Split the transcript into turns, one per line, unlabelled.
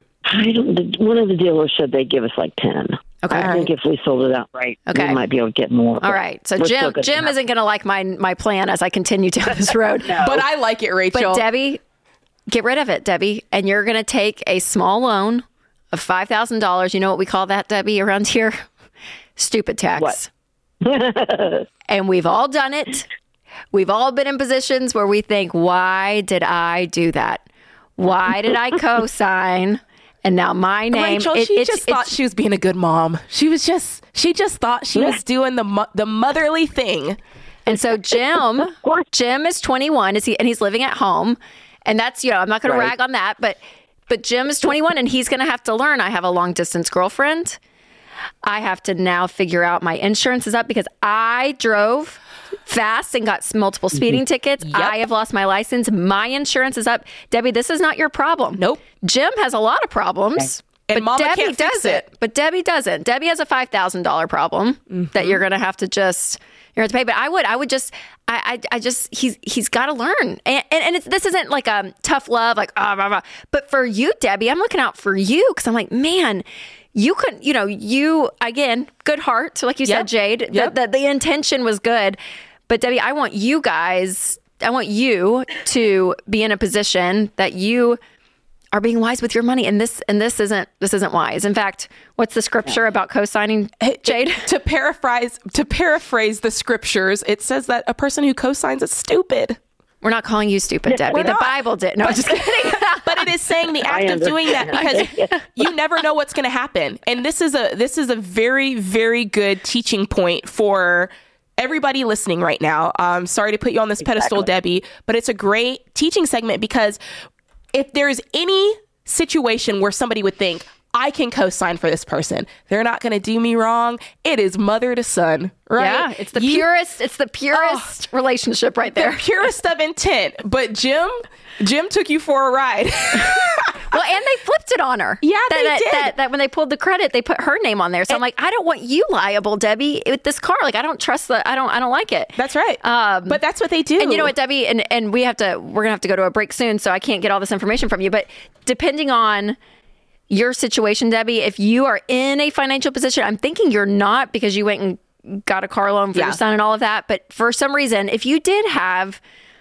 I don't. the- One of the dealers said they'd give us like ten.
Okay.
I think if we sold it outright,
Okay.
we might be able to get more.
All right. So
We're still
Jim
gonna
Jim
have-
isn't going to like my my plan as I continue down this road.
But I like it,
But
Rachel.
Debbie, get rid of it, Debbie, and you're going to take a small loan of five thousand dollars. You know what we call that, Debbie, around here? Stupid tax.
What?
and we've all done it. We've all been in positions where we think, "Why did I do that? Why did I co-sign?" And now my name.
Rachel,
it-
she
it's-
just thought
it's-
she was being a good mom. She was just, she just thought she was doing the mo- the motherly thing.
And so Jim, Jim is 21, is he, and he's living at home, and that's you know I'm not going to rag on that, but but Jim is 21, and he's going to have to learn. I have a long distance girlfriend. I have to now figure out my insurance is up because I drove fast and got s- multiple speeding tickets. I have lost my license. My insurance is up. Debbie, this is not your problem.
Nope.
Jim has a lot of problems.
And
but
mama
Debbie
can't
does
fix it.
But Debbie doesn't. Debbie has a five thousand dollar problem that you're gonna have to just you're gonna have to pay. But I would, I would just, I, I, I just he's he's got to learn. And and, and it's, this isn't like um tough love, like ah, blah, blah. but for you, Debbie, I'm looking out for you because I'm like, man, you couldn't, you know, you again, good heart, so like you
Yep.
said, Jade.
Yep.
The, the the intention was good, but Debbie, I want you guys, I want you to be in a position that you are being wise with your money and this and this isn't this isn't wise in fact what's the scripture about co-signing jade
to paraphrase to paraphrase the scriptures, it says that a person who cosigns is stupid.
we're not calling you stupid debbie
we're
the
not.
bible did no i'm just kidding
But it is saying the act of doing that because you never know what's going to happen. And this is a this is a very very good teaching point for everybody listening right now. Um, sorry to put you on this pedestal, Debbie, but it's a great teaching segment because if there is any situation where somebody would think I can co-sign for this person. They're not going to do me wrong. It is mother to son, right?
Yeah, it's the you, purest. It's the purest oh, relationship right there. The
purest of intent. But Jim, Jim took you for a ride.
well, and they flipped it on her.
Yeah,
that,
they
that,
did.
That, that, when they pulled the credit, they put her name on there. So and, I'm like, I don't want you liable, Debbie, with this car. Like, I don't trust the. I don't. I don't like it.
That's right. Um, but that's what they do.
And you know what, Debbie, and and we have to. We're gonna have to go to a break soon, so I can't get all this information from you. But depending on your situation, Debbie, if you are in a financial position, I'm thinking you're not because you went and got a car loan for yeah. your son and all of that. But for some reason, if you did have,